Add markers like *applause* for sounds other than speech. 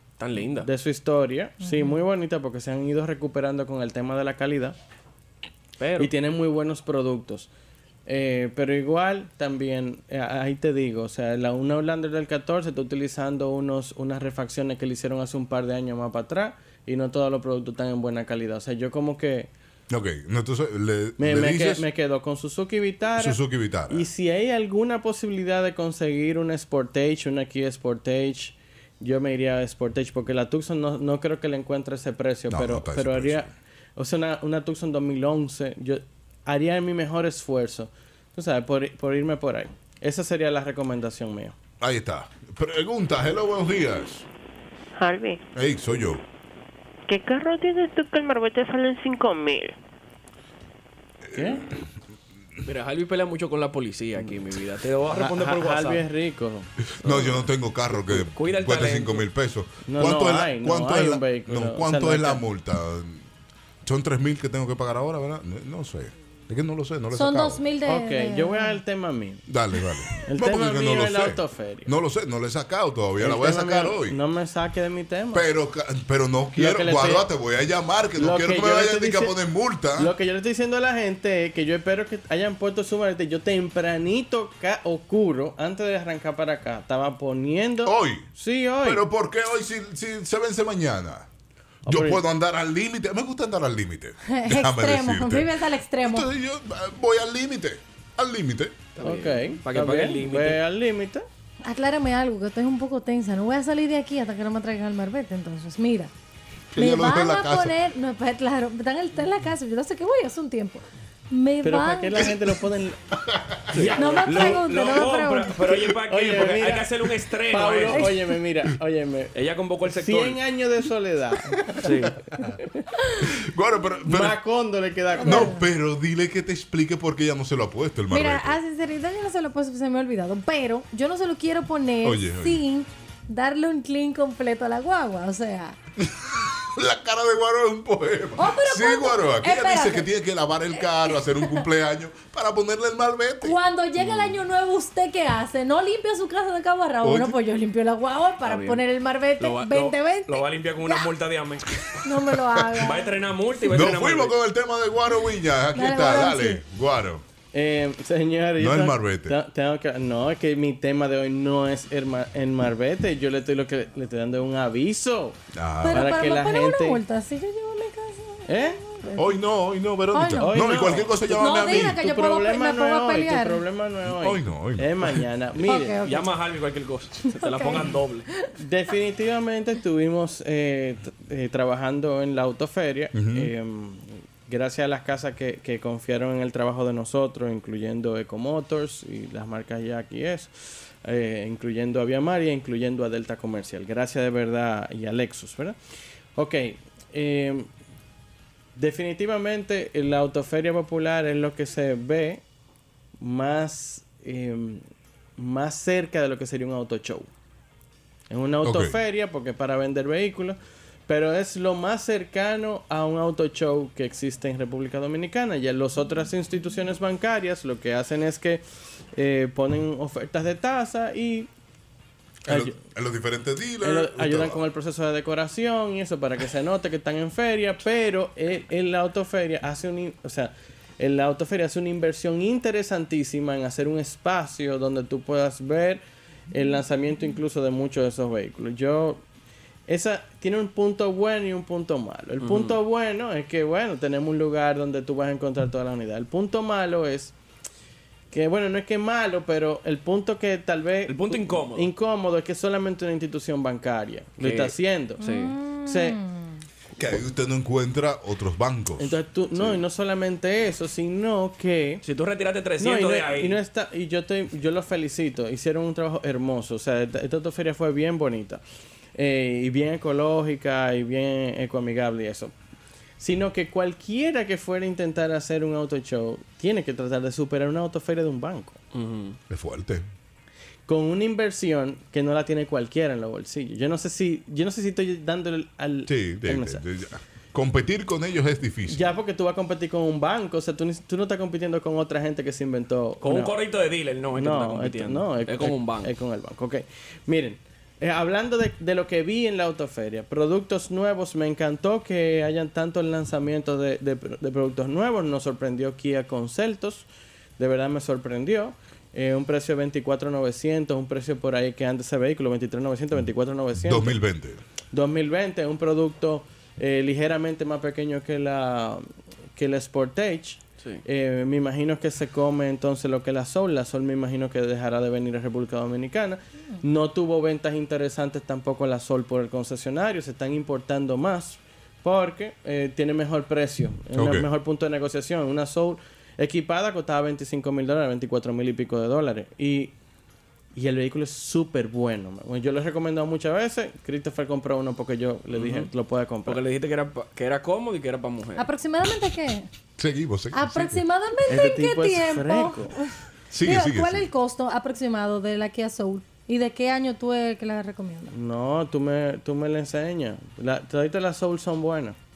Tan linda. De su historia. Sí, muy bonita porque se han ido recuperando con el tema de la calidad. Pero- Y tienen muy buenos productos. Eh, pero igual también, eh, ahí te digo, o sea, la una Holander del 14 está utilizando unos, unas refacciones que le hicieron hace un par de años más para atrás y no todos los productos están en buena calidad. O sea, yo como que Ok, no, entonces le, me, le me que- dices me quedo con Suzuki Vitara. Suzuki Vitara. Y si hay alguna posibilidad de conseguir una Sportage, una Kia Sportage, yo me iría a Sportage porque la Tucson no, no creo que le encuentre ese precio, No, pero, no está ese pero haría, o sea, una, una Tucson 2011, yo haría mi mejor esfuerzo, tú sabes, por, por irme por ahí. Esa sería la recomendación mía. Ahí está. Pregunta, hello, buenos días. Harvey, Hey, soy yo. ¿qué carro tienes tú que el marbete sale en 5 mil? ¿Qué? Mira, Harvey pelea mucho con la policía aquí en mi vida. Te voy a responder por Ja- ja- WhatsApp. Harvey es rico. No, yo no tengo carro que Cuida el cueste talento. 5 mil pesos. No, ¿Cuánto no es la, hay, no cuánto hay es la- un vehículo. no, O sea, ¿cuánto no es hay la ca- multa? Son 3 mil que tengo que pagar ahora, ¿verdad? No, no sé. Es que no lo sé, no lo he Son sacado. 2.000 de- Ok, de- yo voy al tema mío. Dale, dale. El No, porque tema es que mío no lo es la sé. autoferia. No lo sé, no lo he sacado todavía. El la voy a tema sacar mío- hoy. No me saque de mi tema. Pero, ca- pero no quiero, que le Guarda, estoy- te voy a llamar, que no Lo quiero que, yo me le vayan estoy ni que a dici- poner multa. Lo que yo le estoy diciendo a la gente es que yo espero que hayan puesto su maleta. Yo tempranito ca oscuro, antes de arrancar para acá, estaba poniendo. Hoy. Sí, hoy. Pero ¿por qué hoy si, si se vence mañana? Yo puedo andar al límite. Me gusta andar al límite. Déjame *laughs* extremo, decirte. vives al extremo. Entonces yo eh, voy al límite. Al límite. Ok. Para que pague el límite. al límite. Aclárame algo, que estoy un poco tensa. No voy a salir de aquí hasta que no me traigan el marbete, entonces. Mira. Que Me ya lo dejó van en la a casa. poner... No, pa- claro, está en, el- está en la casa. Yo no sé qué voy hace un tiempo. Me Pero van... para que la gente lo ponen. No me pregunte, no me pregunte. Pero oye, ¿para qué? Oye, Porque hay mira, que hacer un estreno. a Pablo, eso. óyeme, mira, óyeme. Ella convocó el sector. 100 años de soledad. Sí. Bueno, pero, pero- Macondo le queda con. no, pero dile que te explique por qué ya no se lo ha puesto el Mira, ah. marbete. a sinceridad yo no se lo puse, se me ha olvidado. Pero yo no se lo quiero poner Oye, oye. sin darle un clean completo a la guagua. O sea, La cara de Guaro es un poema. sí, Guaro, aquí ella dice Oh, Espérate. que tiene que lavar el carro, hacer un cumpleaños para ponerle el malvete. cuando llega Mm. el año nuevo, ¿usted qué hace? ¿No limpia su casa de cabo a rabo? Oye. Bueno, pues yo limpio la guagua para Está bien. poner el marbete Lo va, lo- 2020. lo va a limpiar con una multa de AME. No me lo Va a haga. entrenar multa y va a No entrenar fuimos con el tema de Guaro Viñas. Aquí Dale, está, Guaro, dale, Guaro. Eh, señores, No yo el tengo- marbete. te- Tengo que, no, es que mi tema de hoy no es el, ma- el marbete. Yo le estoy, lo que, le estoy dando un aviso. Ah. Pero Ah, para, para que me la ponen gente. una multa, si yo llevo a mi casa. ¿Eh? Hoy no, hoy no, Verónica. Hoy no, y cualquier cosa llámame No a mí. diga que Tu yo puedo- problema me no pongo es a hoy, pelear. tu problema no es hoy. Hoy no, hoy no. Es mañana. Mire, Ok, ok. Llama a Harvey cualquier cosa. Que te la *laughs* pongan doble. definitivamente estuvimos eh, t- eh, trabajando en la autoferia. Ujú. eh, gracias a las casas que, que confiaron en el trabajo de nosotros, incluyendo Ecomotors y las marcas Jack y eso. eh, incluyendo a Via Maria, incluyendo a Delta Comercial. Gracias de verdad y a Lexus, ¿verdad? Ok. eh, definitivamente eh, la autoferia popular es lo que se ve más, eh, más cerca de lo que sería un auto show. Es una Ok. autoferia porque es para vender vehículos, pero es lo más cercano a un auto show que existe en República Dominicana. Ya las otras instituciones bancarias lo que hacen es que eh, ponen ofertas de tasa y En, los, en los diferentes dealers. eh, lo- usted ayudan va. con el proceso de decoración y eso para que se note que están en feria, pero el- en la autoferia hace un, in- o sea, en la autoferia hace una inversión interesantísima en hacer un espacio donde tú puedas ver el lanzamiento incluso de muchos de esos vehículos. Yo esa tiene un punto bueno y un punto malo. El Ujú. punto bueno es que bueno, tenemos un lugar donde tú vas a encontrar toda la unidad. El punto malo es que bueno, no es que es malo, pero el punto que tal vez... El punto incómodo. Incómodo es que solamente una institución bancaria lo Que- está haciendo. Sí. O sea, Que ahí usted no encuentra otros bancos. Entonces tú, no, y no solamente eso, sino que. Si tú retiraste no, 300 y no- de ahí. Y, no está, y yo, te, yo los felicito. Hicieron un trabajo hermoso. O sea, esta, esta feria fue bien bonita. Eh, y bien ecológica y bien ecoamigable y eso. Sino que cualquiera que fuera a intentar hacer un auto show tiene que tratar de superar una autoferia de un banco. Es fuerte. Con una inversión que no la tiene cualquiera en los bolsillos. Yo no sé si, yo no sé si estoy dando el- al, Sí, de- al de- mensaje. de- ya. competir con ellos es difícil. Ya porque tú vas a competir con un banco, o sea, tú, ni- tú no estás compitiendo con otra gente que se inventó. Con un una- corrito de dealer, no, es que tú estás no, esto- compitiendo. no, es, con *laughs* un banco. Es con el banco, ok. Miren, eh, hablando de, de lo que vi en la autoferia, productos nuevos, me encantó que hayan tanto el lanzamiento de, de- de productos nuevos. Nos sorprendió Kia con Celtos, de verdad me sorprendió. Eh, un precio de 24.900, un precio por ahí que antes ese vehículo, 23.900, 24.900. 2020. 2020, un producto eh, ligeramente más pequeño que la, que la Sportage. Eh, me imagino que se come entonces lo que es la Sol. La Sol me imagino que dejará de venir a República Dominicana. No tuvo ventas interesantes tampoco la Sol por el concesionario. Se están importando más porque eh, tiene mejor precio, es un Ok. mejor punto de negociación. Una Soul equipada costaba 25 mil dólares, 24 mil y pico de dólares. Y y el vehículo es súper bueno. man. Bueno, Yo lo he recomendado muchas veces. Christopher compró uno porque yo le dije Ujú. lo puede comprar. Porque le dijiste que era, pa- que era cómodo y que era para mujeres. ¿Aproximadamente qué? Seguimos, ¿Aproximadamente Este en qué tipo es tiempo? *laughs* Sigue, Digo, sigue, ¿Cuál sigue. es el costo aproximado de la Kia Soul? ¿Y de qué año tú es que la recomiendas? No, tú me, tú me la enseñas. La, todavía las Soul son buenas.